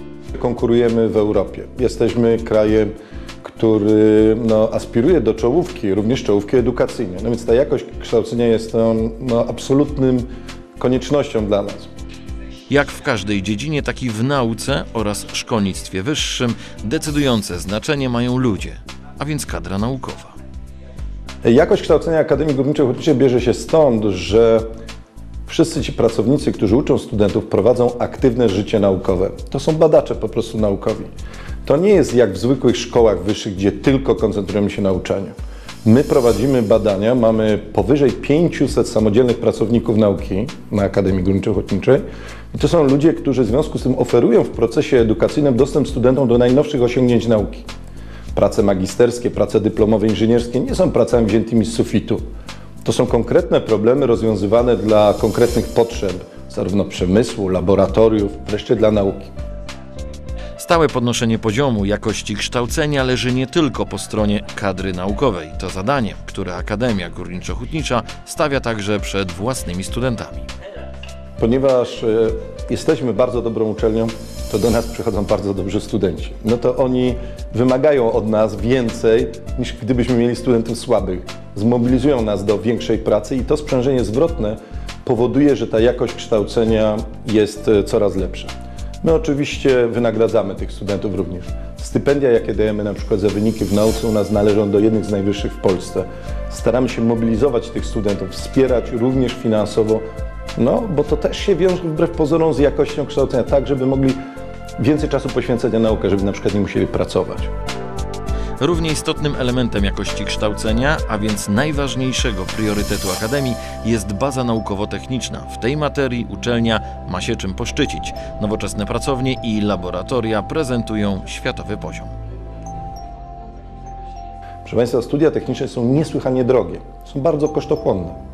Konkurujemy w Europie. Jesteśmy krajem, który no, aspiruje do czołówki, również czołówki edukacyjnej. No więc ta jakość kształcenia jest no, absolutnym koniecznością dla nas. Jak w każdej dziedzinie, tak i w nauce oraz szkolnictwie wyższym decydujące znaczenie mają ludzie, a więc kadra naukowa. Jakość kształcenia Akademii Górniczo-Hutniczej bierze się stąd, że wszyscy ci pracownicy, którzy uczą studentów, prowadzą aktywne życie naukowe. To są badacze po prostu naukowi. To nie jest jak w zwykłych szkołach wyższych, gdzie tylko koncentrujemy się na uczeniu. My prowadzimy badania, mamy powyżej 500 samodzielnych pracowników nauki na Akademii Górniczo-Hutniczej i to są ludzie, którzy w związku z tym oferują w procesie edukacyjnym dostęp studentom do najnowszych osiągnięć nauki. Prace magisterskie, prace dyplomowe, inżynierskie nie są pracami wziętymi z sufitu. To są konkretne problemy rozwiązywane dla konkretnych potrzeb, zarówno przemysłu, laboratoriów, wreszcie dla nauki. Stałe podnoszenie poziomu jakości kształcenia leży nie tylko po stronie kadry naukowej. To zadanie, które Akademia Górniczo-Hutnicza stawia także przed własnymi studentami. Ponieważ e, jesteśmy bardzo dobrą uczelnią, to do nas przychodzą bardzo dobrzy studenci. No to oni wymagają od nas więcej niż gdybyśmy mieli studentów słabych. Zmobilizują nas do większej pracy i to sprzężenie zwrotne powoduje, że ta jakość kształcenia jest e, coraz lepsza. My oczywiście wynagradzamy tych studentów również. Stypendia, jakie dajemy na przykład za wyniki w nauce u nas należą do jednych z najwyższych w Polsce. Staramy się mobilizować tych studentów, wspierać również finansowo, no bo to też się wiąże wbrew pozorom z jakością kształcenia, tak żeby mogli więcej czasu poświęcać na naukę, żeby na przykład nie musieli pracować. Równie istotnym elementem jakości kształcenia, a więc najważniejszego priorytetu Akademii, jest baza naukowo-techniczna. W tej materii uczelnia ma się czym poszczycić. Nowoczesne pracownie i laboratoria prezentują światowy poziom. Proszę Państwa, studia techniczne są niesłychanie drogie, są bardzo kosztochłonne.